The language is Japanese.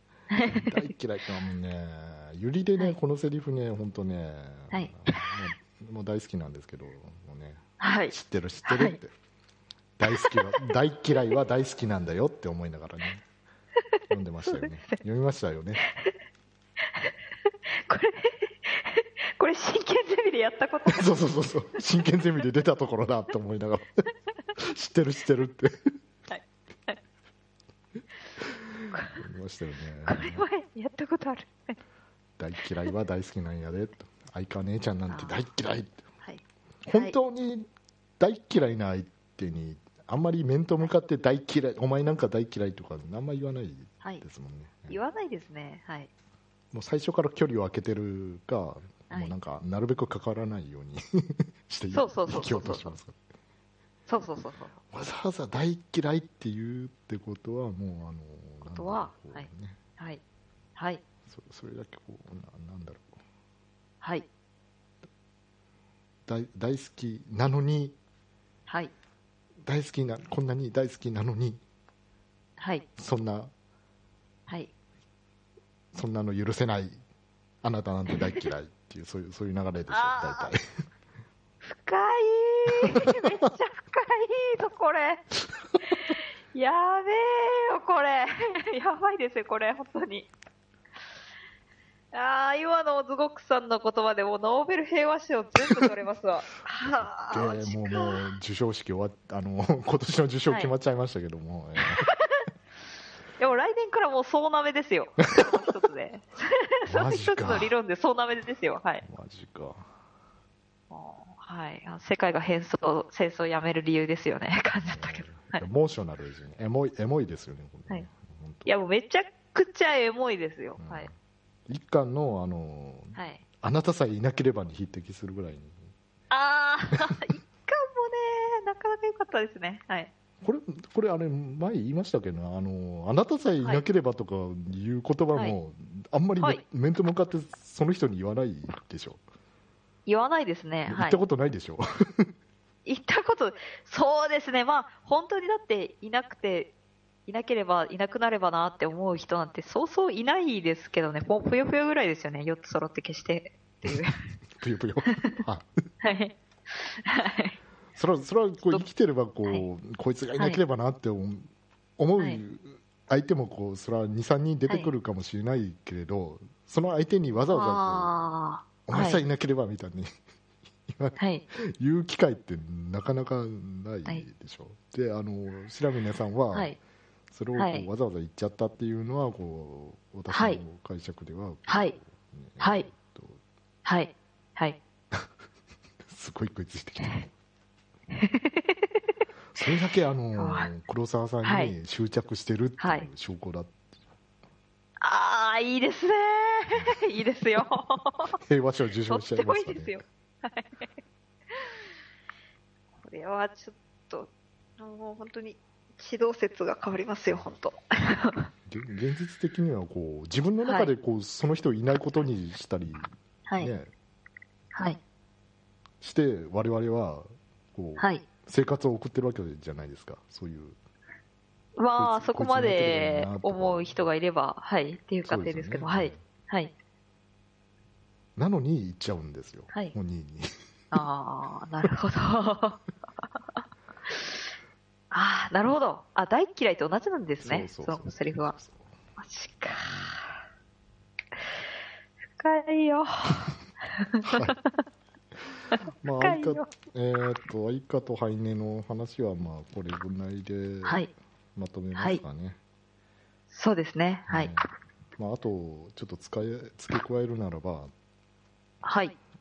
大嫌いかもうねゆりでね、はいこのセリフね本当ね、はいもうもう大好きなんですけどもうねはい知ってる知ってるって、大好きは大嫌いは大好きなんだよって思いながらね読んでましたよね読みましたよねこれこれ真剣ゼミでやったことがそうそうそうそう真剣ゼミで出たところだと思いながら知ってる知ってるってはい読みましたよねこれ前やったことある大嫌いは大好きなんやでと相川姉ちゃんなんて大嫌いってはい本当に大嫌いな相手にあんまり面と向かって大嫌いお前なんか大嫌いとかあんまり言わないはいですもんね、言わないですねはいもう最初から距離を空けてるか、いもうなんかなるべく関わらないように していそうそうそうそ生うきようとしますかそうそうそうそうらわざわざ大嫌いって言うってことはもうあのことはなんだろうこうねはいはいそそれだけこうななんだろうはい大大好きなのにはい大好きなこんなに大好きなのにはいそんなはいそんなの許せない、あなたなんて大嫌いっていう、そういうそういう流れでしょ、あー大体。深いめっちゃ深いぞこれやべえよこれやばいですよこれ本当にああ今のズゴックさんの言葉でもうノーベル平和賞全部取れますわはあマ でジもうかもう授賞式終わっあの 今年の受賞決まっちゃいましたけども、えでも来年からもう総なめで すよその一つでそのマジか 一つの理論で総なめですよはいーマジか。もうはい、あ世界が変装戦争をやめる理由ですよね 感じだったけど、はいエ、モーショナルですよね。エモいエモいですよね。これねはい本当いやもうめちゃくちゃエモいですよ、うんはい一巻のあの、はいあなたさえいなければに匹敵するぐらいに。ああ、一巻もね、なかなか良かったですね。はい。これこれあれ前言いましたけどねあのあなたさえいなければとかいう言葉も、はいあんまりめはい面と向かってその人に言わないでしょ、言わないですね。言はっいた。ことないでしょ、 言ったこと、そうですね。まあ、本当にだって、いなくて、いなければ、いなくなればなって思う人なんて、そうそういないですけどね、もうぷよぷよぐらいですよね。4つ揃って消してって いう。ぷよぷよ。あはい。はいそれはそれはこう生きてればこう、はこいつがいなければなって思う思うはい相手もこうそれは23人出てくるかもしれないけれど、その相手にわざわあざこうお前さえいなければみたいにあ、はい。言う機会ってなかなかないでしょ、であの白峰さんは、はい。それをこうはいわざわざ言っちゃったっていうのはこう私はいの解釈では、はい。ねはいえっとはい。はい。すごい食いついて きた。それだけあのはい黒沢さんはにい執着してるってはいいう証拠だって、あああ、いいですね。 いいで すよ。平和賞受と賞っしちゃていまもいしいたですねよ。はいこれはちょっと、もう本当に指導説が変わりますよ、本当。で現実的にはこう自分の中でこう、その人いないことにしたり、ねはい。はい。して我々はこう、はい。生活を送ってるわけじゃないですかそういうまあ、こいつそこまでこいつのことだよなとか思う人がいれば、はい、っていう過程ですけど、そうはよいね。はい。なのに行っちゃうんですよ、はいもう2位にああ、なるほど。 ああ、なるほど。あ、大嫌いと同じなんですね。そそうそうそうのセリフは。そうマジか。深いよ。まあ深相い方よ。えー、と相方とハイネの話はまあこれぐらいではい。まとめますかね、そうですね。はいうん。まあ、あとちょっと使い付け加えるならばはい。